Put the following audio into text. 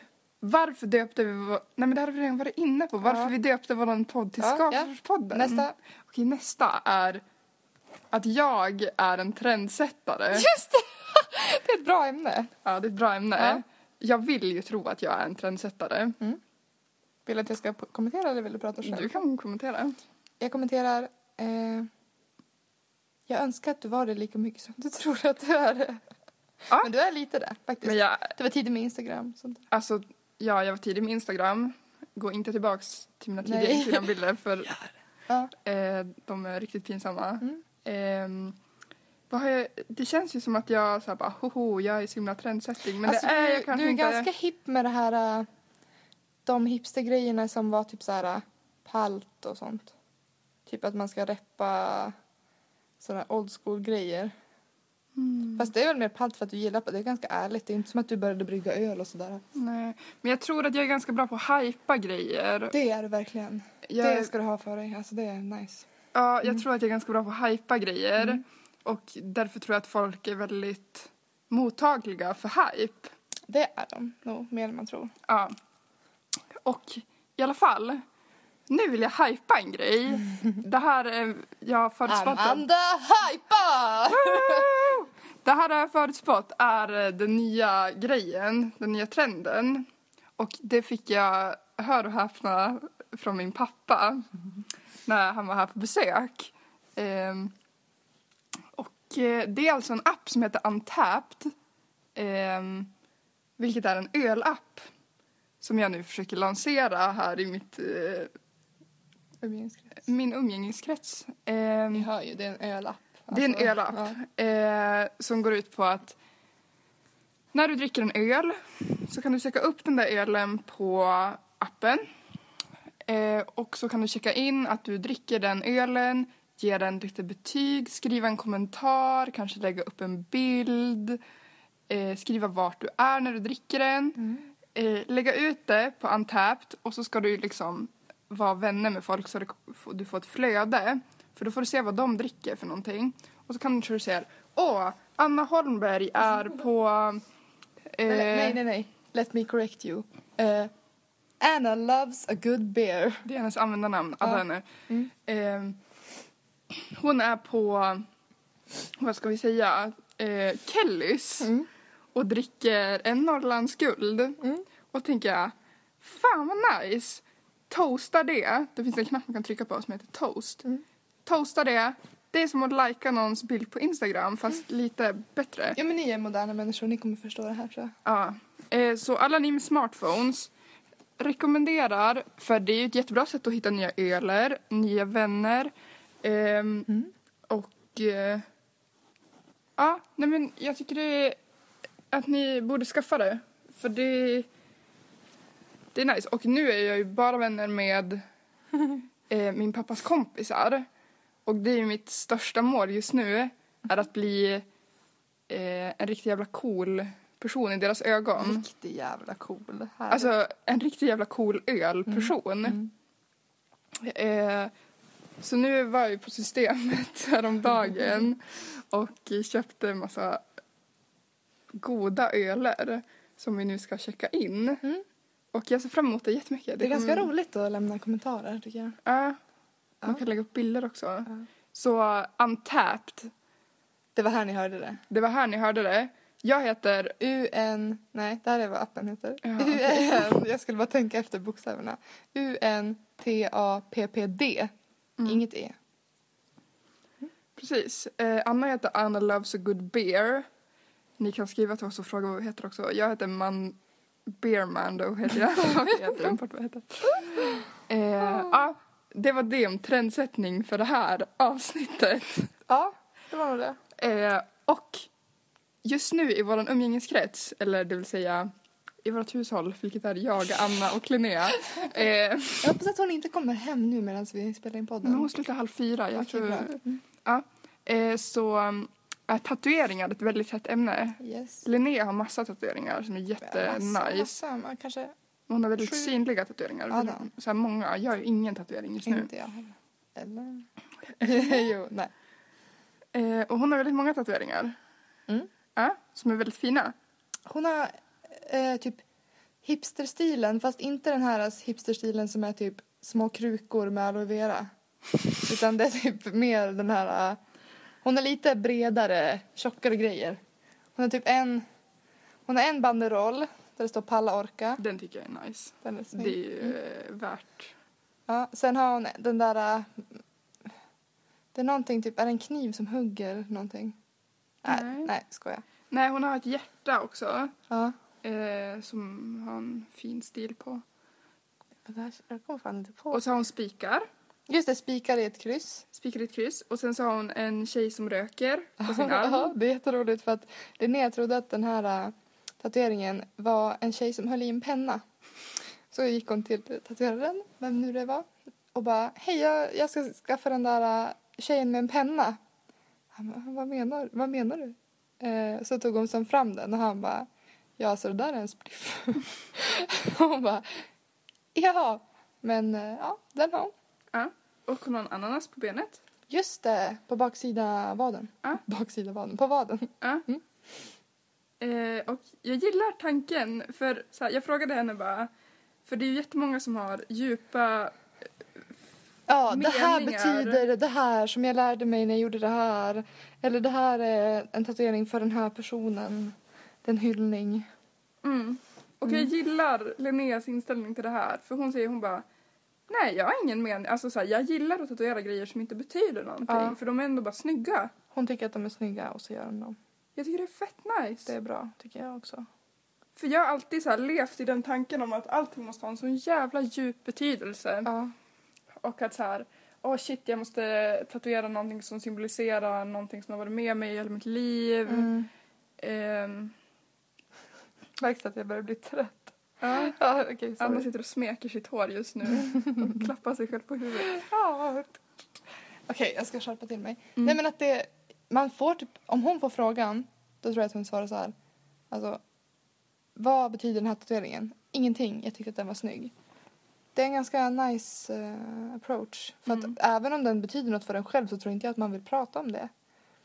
Varför döpte vi vår... Nej men det hade vi redan varit inne på. Varför Ja. vi döpte vår podd till Ja, ja. Skapspodden. Nästa. Okej, nästa är att jag är en trendsättare. Just det! Det är ett bra ämne. Ja, det är ett bra ämne. Ja. Jag vill ju tro att jag är en trendsättare. Vill du att jag ska po- kommentera eller vill du prata själv? Du kan kommentera. Jag kommenterar. Eh, jag önskar att du var det lika mycket som du tror att du är det. Ja. Men du är lite det faktiskt. Men jag, Det var tidigt med Instagram. och Sånt. där. alltså, ja, jag var tidig med Instagram. Gå inte tillbaks till mina tidiga Nej. Instagram-bilder för Ja. Eh, de är riktigt pinsamma. Mm. Ehm, vad har jag, det känns ju som att jag så här bara, hoho, jag är så himla trendsetting. Men Alltså, det är du, jag kanske du är inte. ganska hipp med det här. eh, De hipstergrejerna som var typ så här eh, palt och sånt. Typ att man ska reppa sådana old school grejer. Mm, Fast det är väl mer palt för att du gillar på det. är ganska ärligt. Det är inte som att du började brygga öl och sådär. nej. Men jag tror att jag är ganska bra på att hypa grejer. Det är du verkligen. Jag, Det ska du ha för dig. Alltså det är nice. ja, jag tror att jag är ganska bra på att hypa grejer. Och därför tror jag att folk är väldigt mottagliga för hype. Det är de nog mer än man tror. Ja. Och i alla fall, nu vill jag hypa en grej. Det här är, jag har förutspått att- hypa! Det här har jag förutspått är eh, den nya grejen, den nya trenden. Och det fick jag, hör och häpna, från min pappa när han var här på besök. Ehm, och eh, det är alltså en app som heter Untapped, ehm, vilket är en ölapp som jag nu försöker lansera här i mitt, eh, Umgängeskrets. min umgängeskrets. Ehm, Ni hör ju, det är en ölapp. det är en Alltså, ölapp ja. eh, som går ut på att när du dricker en öl så kan du söka upp den där ölen på appen eh, och så kan du checka in att du dricker den ölen, ge den lite betyg, skriva en kommentar, kanske lägga upp en bild, eh, skriva vart du är när du dricker den, Mm. eh, lägga ut det på Untapped och så ska du ju liksom vara vänner med folk så du- du får ett flöde. För då får du se vad de dricker för någonting. Och så kanske du ser, åh, Anna Holmberg är på... Eh, Nej, nej, nej, nej. Let me correct you. Eh, Anna loves a good beer. Det är hennes användarnamn, alla Ja. henne. Mm. Eh, hon är på, vad ska vi säga, eh, Kellys Mm. och dricker en Norrlands guld. Och tänker jag, fan vad nice! Toasta det. Det finns en knapp man kan trycka på som heter toast. Mm. Toasta det. Det är som att lajka någons bild på Instagram fast Mm. lite bättre. Ja, men ni är moderna människor. Ni kommer förstå det här, tror jag. Ja. Eh, så alla ni med smartphones rekommenderar, för det är ju ett jättebra sätt att hitta nya öler, nya vänner. ehm, Och eh, ja, nej men jag tycker det, att ni borde skaffa det. För det, det är nice. Och nu är jag ju bara vänner med eh, min pappas kompisar. Och det är ju mitt största mål just nu, är att bli eh, en riktigt jävla cool person i deras ögon. Riktig jävla cool. Mm. Här. Mm. Alltså en riktigt jävla cool ölperson. Eh, så nu var jag ju på systemet häromdagen och köpte en massa goda öler som vi nu ska checka in. Mm. Och jag ser fram emot det jättemycket. det är ganska kommer- roligt att lämna kommentarer, tycker jag. Ja. Man Ja. kan lägga upp bilder också. Ja. Så Untapped, Det var här ni hörde det. det var här ni hörde det. Jag heter UN... Nej, det här är vad appen heter. Ja, UN... Jag skulle bara tänka efter bokstäverna. U-N-T-A-P-P-D. Inget E. Precis. Eh, Anna heter Anna Loves a Good Beer. Ni kan skriva till oss och fråga vad vi heter också. Jag heter Man... Beermando heter jag. jag har glömt bort vad jag heter. Ah. Eh, ja, det var det om trendsättning för det här avsnittet. Ja, det var nog det. Eh, och just nu i vår umgängeskrets, eller det vill säga i vårt hushåll, vilket är jag, Anna och Linnea. Eh, Jag hoppas att hon inte kommer hem nu medan vi spelar in podden. men hon slutar halv fyra. Jag Okej, tror, bra. Mm. ja, eh, så um, är tatueringar ett väldigt hett ämne. Yes. Linnea har massa tatueringar som är Massa, jättenice. massa, man kanske Hon har väldigt Sju. synliga tatueringar. Ja, då. Så här många. Jag har ju ingen tatuering just nu. inte jag heller. Eller? jo, nej. Eh, och hon har väldigt många tatueringar. Mm. Ja, som är väldigt fina. Hon har eh, typ hipsterstilen, fast inte den här alltså, hipsterstilen som är typ små krukor med aloe vera. Utan det är typ mer den här... eh, hon är lite bredare, tjockare grejer. Hon har typ en... Hon har en banderoll där det står Palla Orka. Den tycker jag är nice. Den är Det är snygg. ju eh, värt. Ja, sen har hon den där... eh, Det är någonting, typ, är det en kniv som hugger någonting? Nej. Nej, nej skojar. Nej, hon har ett hjärta också. Ja. Eh, som har en fin stil på. Det här- Jag kommer fan inte på. Och så har hon spikar. Just det, spikar i ett kryss. Spikar i ett kryss. Och sen så har hon en tjej som röker på sin Ja, arm. det är jätteroligt för att Linnea trodde att den här äh, tatueringen var en tjej som höll i en penna. Så gick hon till tatueraren, vem nu det var, och bara hej jag, jag ska skaffa den där äh, tjejen med en penna. Han bara, vad menar, vad menar du? Eh, så tog hon sen fram den och han bara ja alltså det där är en spliff. och hon bara jaha, men eh, ja den har hon. Ja. Och hon har en ananas på benet. Just det, på baksida vaden. Ja. Baksida vaden, på vaden. Ja. Mm. Eh, och jag gillar tanken, för så här, jag frågade henne bara, för det är ju jättemånga som har djupa, Ja, det här meningar. betyder det här som jag lärde mig när jag gjorde det här. Eller det här är en tatuering för den här personen. Det är en hyllning. mm. och jag gillar Linneas inställning till det här, för hon säger, hon bara, nej jag har ingen mening, alltså så här, jag gillar att tatuera grejer som inte betyder någonting, Ja. för de är ändå bara snygga. Hon tycker att de är snygga och så gör hon dem. Jag tycker det är fett nice. Det är bra, tycker jag också. För jag har alltid så här levt i den tanken om att allting måste ha en sån jävla djup betydelse. Ja, Och att så här, åh shit jag måste tatuera någonting som symboliserar någonting som har varit med mig i hela mitt liv. mm. Ehm, märks att jag börjar bli trött. ja. Ja, okej, Anna sorry. sitter och smeker sitt hår just nu och klappar sig själv på huvudet. Ja. Okej, jag ska skärpa till mig. Nej men att det, man får typ, om hon får frågan, då tror jag att hon svarar så här. Alltså, vad betyder den här tatueringen? Ingenting, jag tyckte att den var snygg. Det är en ganska nice eh, approach. För Mm. att även om den betyder något för en själv så tror inte jag att man vill prata om det.